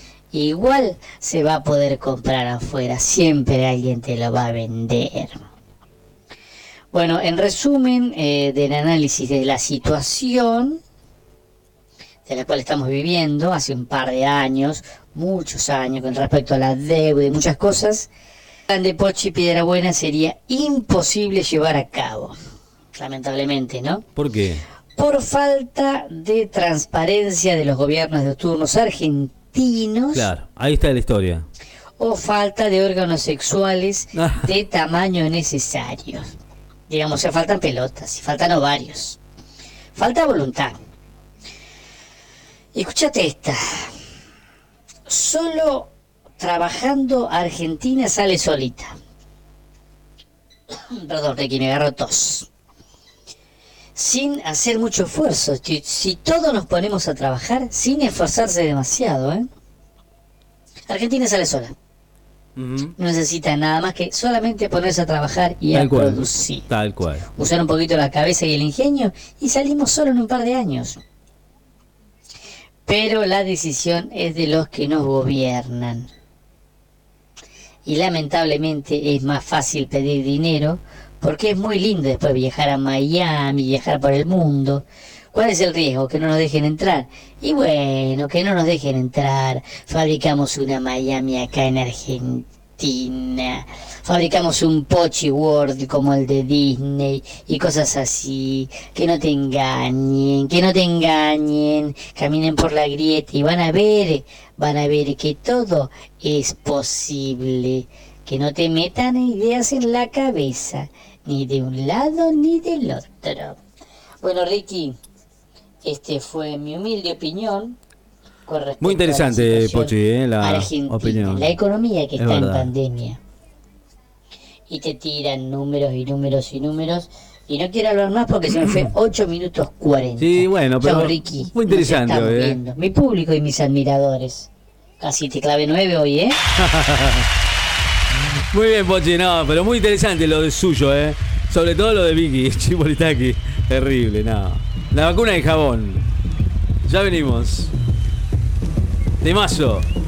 igual se va a poder comprar afuera. Siempre alguien te lo va a vender. Bueno, en resumen eh, del análisis de la situación de la cual estamos viviendo hace un par de años, muchos años con respecto a la deuda y muchas cosas, el plan de Pochi Piedra Buena sería imposible llevar a cabo, lamentablemente, ¿no? ¿Por qué? Por falta de transparencia de los gobiernos de turnos argentinos Claro, ahí está la historia. o falta de órganos sexuales Ah. de tamaño necesario. Digamos, se faltan pelotas, y faltan ovarios. Falta voluntad. Escúchate esta. Solo trabajando Argentina sale solita. Perdón, Ricky, me agarró tos. Sin hacer mucho esfuerzo. Si, todos nos ponemos a trabajar sin esforzarse demasiado, ¿eh? Argentina sale sola. No necesita nada más que solamente ponerse a trabajar y a cual. producir. Tal cual. Usar un poquito la cabeza y el ingenio y salimos solo en un par de años. Pero la decisión es de los que nos gobiernan. Y lamentablemente es más fácil pedir dinero porque es muy lindo después viajar a Miami, viajar por el mundo. ¿Cuál es el riesgo? Que no nos dejen entrar. Y bueno, que no nos dejen entrar. Fabricamos una Miami acá en Argentina. Fabricamos un Pochi World como el de Disney y cosas así. Que no te engañen, que no te engañen. Caminen por la grieta y van a ver, van a ver que todo es posible. Que no te metan ideas en la cabeza, ni de un lado ni del otro. Bueno, Ricky, este fue mi humilde opinión. Muy la interesante, Pochi, ¿eh? la argentina, opinión. La economía que Es está en pandemia. Y te tiran números y números y números. Y no quiero hablar más porque se me fue 8 minutos 40. Sí, bueno, pero Chau, Ricky. muy interesante ¿eh? Mi público y mis admiradores. Casi te clave 9 hoy, ¿eh? Muy bien, Pochi, no, pero muy interesante lo de suyo, ¿eh? Sobre todo lo de Vicky, Chipolitaki. Terrible, no. La vacuna de jabón. Ya venimos. De mazo.